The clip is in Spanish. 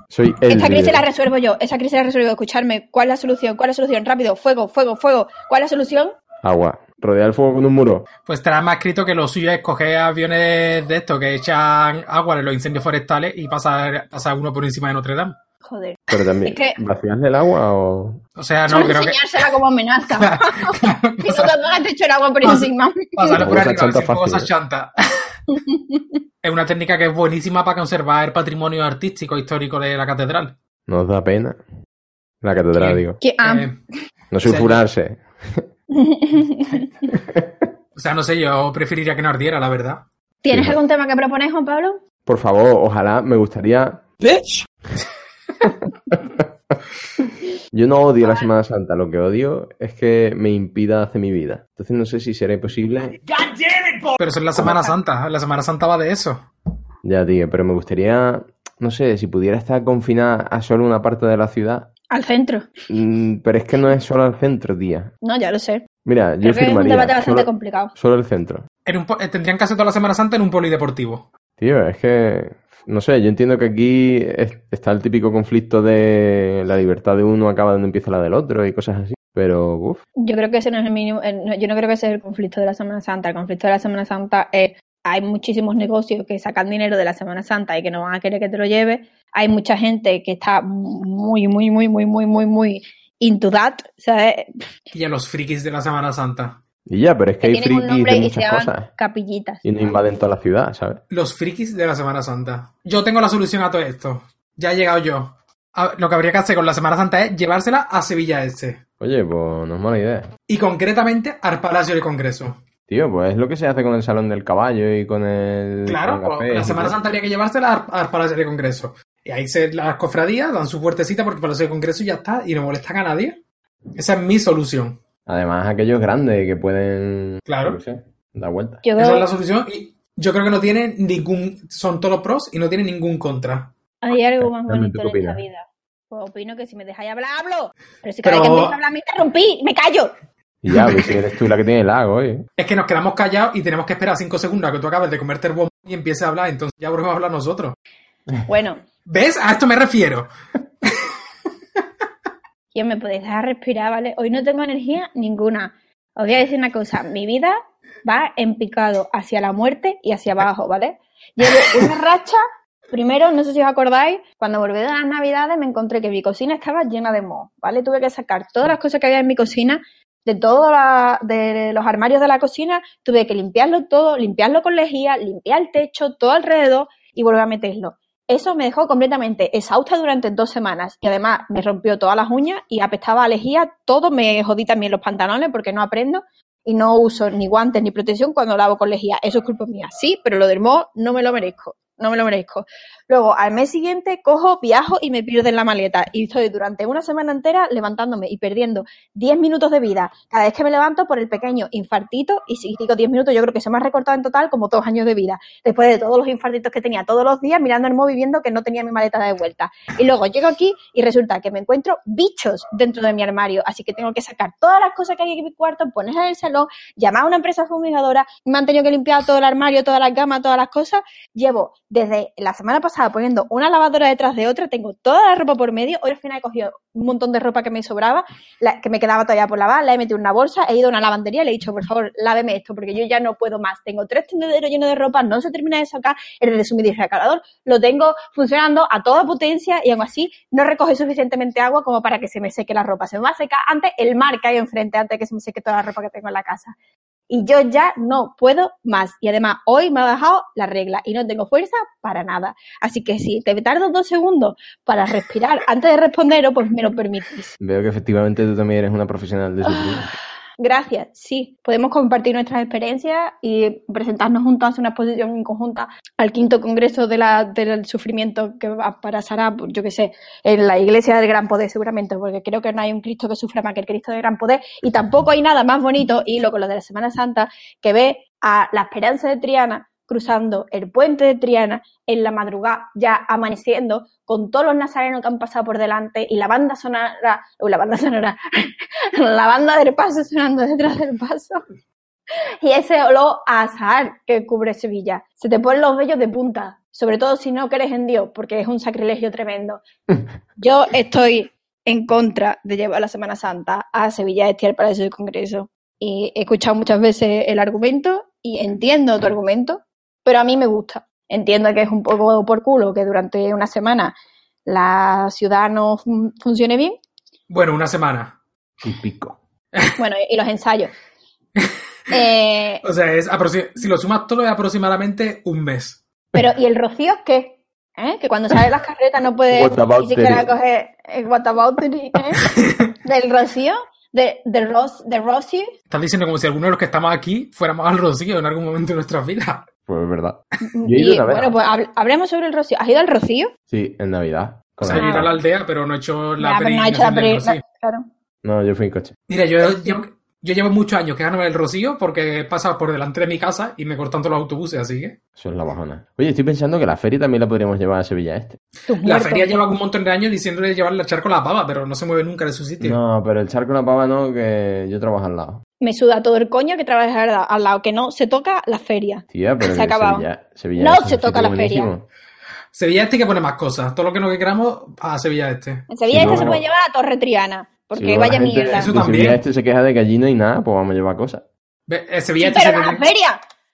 Soy el Esta crisis líder. la resuelvo yo, esa crisis la resuelvo yo. Escucharme, ¿cuál es la solución? ¿Cuál es la solución? Rápido, fuego, fuego, fuego. ¿Cuál es la solución? Agua. Rodear el fuego con un muro. Pues Trump ha escrito que lo suyo es coger aviones de estos que echan agua en los incendios forestales y pasar, pasar uno por encima de Notre Dame. Joder. Pero también, Es que- ¿vaciarle el agua o...? O sea, no, Solo creo que... enseñársela como amenaza. y no te has hecho el agua por encima. Pasarlo por arriba, chanta fuego chanta. es una técnica que es buenísima para conservar el patrimonio artístico histórico de la catedral. ¿Nos da pena? La catedral, digo. ¿Qué? Ah, Eh, No sulfurarse. o sea, no sé, yo preferiría que no ardiera, la verdad. ¿Tienes Sí. algún tema que propones, Juan Pablo? Por favor, ojalá, me gustaría... Yo no odio la Semana Santa, lo que odio es que me impida hacer mi vida. Entonces no sé si será posible. Pero eso es la Semana Santa. La Semana Santa va de eso. Ya, tío, pero me gustaría, no sé, si pudiera estar confinada a solo una parte de la ciudad. Al centro. Mm, pero es que no es solo el centro, tía. No, ya lo sé. Mira, yo Creo que es un firmaría debate bastante solo, complicado. solo el centro. En un po- eh, tendrían que hacer toda la Semana Santa en un polideportivo. Tío, es que, no sé, yo entiendo que aquí es- está el típico conflicto de la libertad de uno acaba donde empieza la del otro y cosas así. Pero, uff, Yo creo que ese no es el mínimo. eh, no, Yo no creo que ese es el conflicto de la Semana Santa. El conflicto de la Semana Santa es. Hay muchísimos negocios que sacan dinero de la Semana Santa y que no van a querer que te lo lleves. Hay mucha gente que está muy, muy, muy, muy, muy, muy, muy into that. ¿sabes? Y a los frikis de la Semana Santa. Y ya, pero es que Que hay frikis de muchas cosas. capillitas. Y no invaden toda la ciudad, ¿sabes? Los frikis de la Semana Santa. Yo tengo la solución a todo esto. Ya he llegado yo. A- lo que habría que hacer con la Semana Santa es llevársela a Sevilla Este. Oye, pues no es mala idea. Y concretamente al Palacio del Congreso. Tío, pues es lo que se hace con el Salón del Caballo y con el... Claro, con pues, la Semana. Santa habría que llevársela al, al Palacio del Congreso. Y ahí se las cofradías dan su puertecita porque el Palacio del Congreso ya está y no molestan a nadie. Esa es mi solución. Además, aquellos grandes que pueden... Claro. vueltas. Yo Esa es la solución. Y Yo creo que no tiene ningún. Son todos pros y no tiene ningún contra. Hay algo más bonito ¿tú qué en esta vida. Pues opino que si me dejáis hablar, hablo. Pero si cada Pero- vez que empiezo a hablar me interrumpí, me callo. Y ya, ver si eres tú la que tiene el lago, ¿eh? Es que nos quedamos callados y tenemos que esperar cinco segundos a que tú acabes de comerte el bombo y empieces a hablar. Entonces ya volvemos a hablar nosotros. Bueno, ¿Ves? A esto me refiero. ¿Quién me podéis dejar respirar, vale? Hoy no tengo energía ninguna. Os voy a decir una cosa, mi vida va en picado hacia la muerte y hacia abajo, ¿vale? Llevo una racha, primero, no sé si os acordáis, cuando volví de las navidades me encontré que mi cocina estaba llena de moho, ¿vale? Tuve que sacar todas las cosas que había en mi cocina, de todos los armarios de la cocina, tuve que limpiarlo todo, limpiarlo con lejía, limpiar el techo, todo alrededor y volver a meterlo. Eso me dejó completamente exhausta durante dos semanas y además me rompió todas las uñas y apestaba a lejía, todo me jodí también los pantalones porque no aprendo y no uso ni guantes ni protección cuando lavo con lejía. Eso es culpa mía. Sí, pero lo del moho no me lo merezco. No me lo merezco. Luego, al mes siguiente, cojo, viajo y me pierdo en la maleta. Y estoy durante una semana entera levantándome y perdiendo 10 minutos de vida cada vez que me levanto por el pequeño infartito. Y si digo 10 minutos, yo creo que se me ha recortado en total como dos años de vida. Después de todos los infartitos que tenía todos los días mirando el móvil viendo que no tenía mi maleta de vuelta. Y luego llego aquí y resulta que me encuentro bichos dentro de mi armario. Así que tengo que sacar todas las cosas que hay en mi cuarto, ponerlas en el salón, llamar a una empresa fumigadora. Me han tenido que limpiar todo el armario, todas las gamas, todas las cosas. Llevo desde la semana pasada poniendo una lavadora detrás de otra, tengo toda la ropa por medio. Hoy al final he cogido un montón de ropa que me sobraba, que me quedaba todavía por lavar, la he metido en una bolsa, he ido a una lavandería y le he dicho, por favor, láveme esto, porque yo ya no puedo más. Tengo tres tendederos llenos de ropa, no se termina de sacar, el deshumidificador lo tengo funcionando a toda potencia y aún así no recoge suficientemente agua como para que se me seque la ropa. Se me va a secar antes el mar que hay enfrente, antes de que se me seque toda la ropa que tengo en la casa y yo ya no puedo más. Y además, hoy me ha bajado la regla y no tengo fuerza para nada. Así que si te tardo dos segundos para respirar antes de responderos, pues me lo permitís. Veo que efectivamente tú también eres una profesional de sufrir. Gracias, sí. Podemos compartir nuestras experiencias y presentarnos hacer una exposición conjunta al quinto congreso de la, del sufrimiento que para Sara, pues, yo qué sé, en la iglesia del gran poder seguramente, porque creo que no hay un Cristo que sufra más que el Cristo del gran poder y tampoco hay nada más bonito, y lo con lo de la Semana Santa, que ve a la esperanza de Triana cruzando el puente de Triana en la madrugada, ya amaneciendo, con todos los nazarenos que han pasado por delante y la banda sonora, o la banda sonora, la banda del paso sonando detrás del paso. Y ese olor a azahar que cubre Sevilla. Se te ponen los vellos de punta, sobre todo si no crees en Dios, porque es un sacrilegio tremendo. Yo estoy en contra de llevar la Semana Santa a Sevilla Este al Palacio del Congreso. Y he escuchado muchas veces el argumento y entiendo tu argumento, pero a mí me gusta. Entiendo que es un poco por culo que durante una semana la ciudad no fun- funcione bien. Bueno, una semana. Y pico. Bueno, y los ensayos. Eh, O sea, es si lo sumas todo es aproximadamente un mes. pero, ¿y el rocío qué? ¿Eh? Que cuando sale las carretas no puede ni siquiera coger el what about the- ¿eh? del rocío, de, de, ros, de rocío. Estás diciendo como si alguno de los que estamos aquí fuéramos al Rocío en algún momento de nuestra vida. Pues es verdad. Yo he ido Y una vez. bueno, pues hab- hablemos sobre el rocío. ¿Has ido al rocío? Sí, en Navidad. O sea, ir a la aldea, pero no he hecho la Ya, pero no ha hecho la del Rocío. Claro. No, yo fui en coche. Mira, yo llevo, yo llevo muchos años quejándome del Rocío porque he pasado por delante de mi casa y me cortan todos los autobuses, así que... Eso es la bajona. Oye, estoy pensando que la feria también la podríamos llevar a Sevilla Este. La feria lleva un montón de años diciéndole llevarle a echar con la pava, pero no se mueve nunca de su sitio. No, pero el charco la pava no, que yo trabajo al lado. Me suda todo el coño que trabaja al lado- al lado, que no se toca la feria. Tía, pero Se acabado. Sevilla, Sevilla No se toca la feria. Sevilla Este que pone más cosas. Todo lo que no queramos a Sevilla Este. En Sevilla Sí, este se no. puede llevar a Torre Triana, porque Si vaya la gente mierda. Eso de también. Sevilla Este se queja de que allí no hay nada, pues vamos a llevar cosas. Eh, Sí, Sevilla Este se, pero la tendrían, feria.